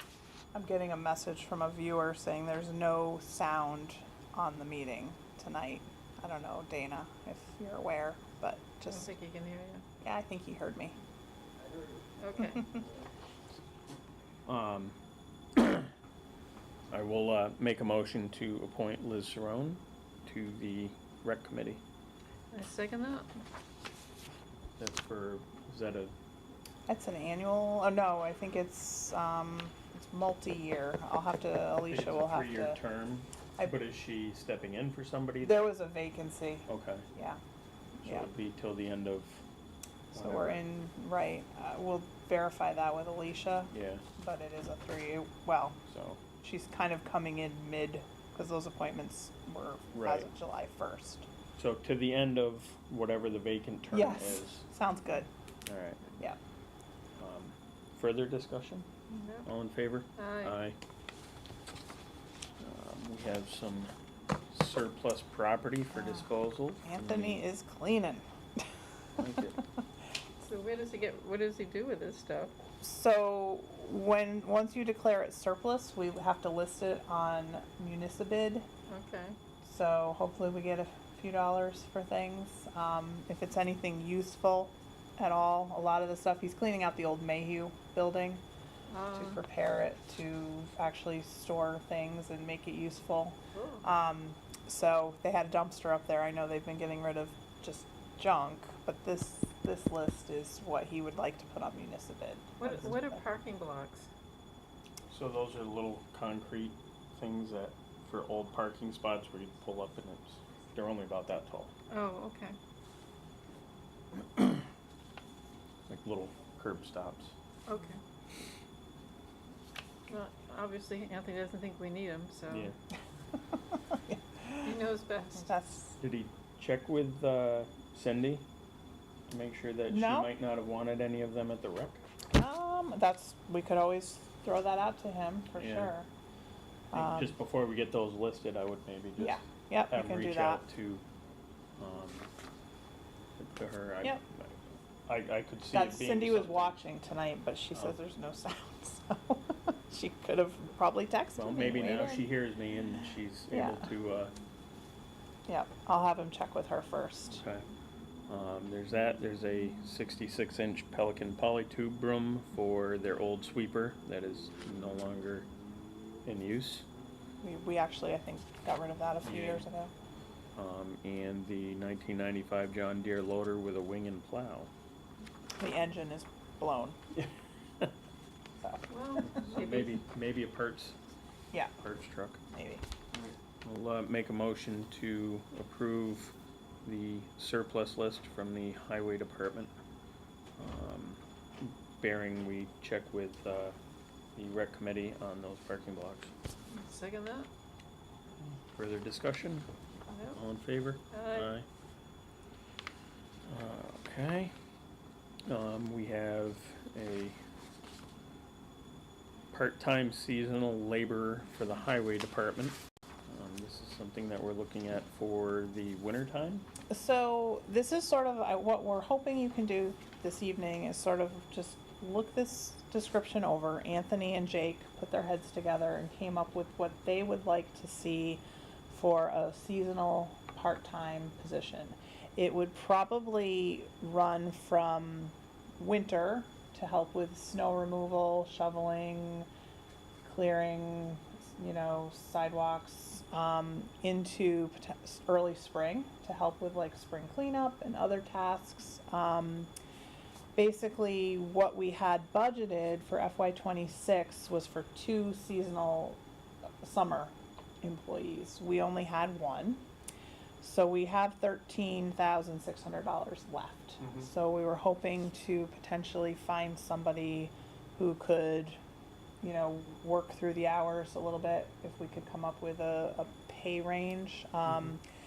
I'm getting a message from a viewer saying there's no sound on the meeting tonight. I don't know, Dana, if you're aware, but I don't just, think he can hear you. yeah, I think he heard me. Okay. Um, I will, uh, make a motion to appoint Liz Saron to the rec committee. I second that. That's for, is that a, That's an annual, oh no, I think it's, um, it's multi-year. I'll have to, I think it's Alicia will a have three-year to. term? I- But is she stepping in for somebody? There was a vacancy, Okay, yeah, so yeah. it'll be till the end of. So we're whenever. in, right, uh, we'll verify that with Alicia, Yeah, but it is a three, well, so, she's kind of coming in mid, because those appointments were as Right. of July first. so to the end of whatever the vacant term is. Yes, sounds good, All right, yeah. um, further discussion? Yep. All in favor? Aye. Um, We have some surplus property for Ah, disposal. Anthony is cleaning. Thank you. So where does he get, what does he do with this stuff? So when, once you declare it surplus, we have to list it on Municipid. Okay. So hopefully we get a few dollars for things. Um, if it's anything useful at all, a lot of the stuff, he's cleaning out the old Mayhew building to Um, prepare it to actually store things and make it useful. cool. Um, so they had a dumpster up there. I know they've been getting rid of just junk, but this this list is what he would like to put on Municipid. What, what are parking blocks? So those are little concrete things that, for old parking spots where you pull up and it's, they're only about that tall, Oh, okay. like little curb stops. Okay. Well, obviously Anthony doesn't think we need him, so Yeah. he knows best. That's Did he check with uh, Cindy to make sure that she No. might not have wanted any of them at the rec? um that's we could always throw that out to him for Yeah. sure. I think Um, Just before we get those listed, I would maybe just. Yeah. Yep, have we can do reach that. out to, um, to her. I, Yep. I, I could see That it being Cindy was something. watching tonight, but she Oh. says there's no sound, so she could have probably texted Well, me maybe now later. she hears me and she's Yeah. able to. Uh, Yep, I'll have him check with her first. okay. Um, there's that. There's a 66 inch Pelican polytube broom for their old sweeper that is no longer in use. We, we actually I think got rid of that a few Yeah. years ago. Um, and the 1995 John Deere loader with a wing and plow. The engine is blown. So, Well, So maybe maybe a parts yeah, parts truck. maybe. I'll uh, make a motion to approve the surplus list from the highway department. um, Bearing we check with uh, the rec committee on those parking blocks. Second that? Further discussion? Yep. All in favor? Aye. Uh, Okay. Um, We have a part-time seasonal laborer for the highway department. Um, This is something that we're looking at for the winter time. So this is sort of I- what we're hoping you can do this evening is sort of just look this description over. Anthony and Jake put their heads together and came up with what they would like to see for a seasonal part-time position. It would probably run from winter to help with snow removal, shoveling, clearing, you know, sidewalks um, into pot- early spring to help with like spring cleanup and other tasks. Um, basically, what we had budgeted for FY26 was for two seasonal summer employees. We only had one. So we have thirteen thousand six hundred dollars left. Mhm. So we were hoping to potentially find somebody who could, you know, work through the hours a little bit if we could come up with a, a pay range. Um,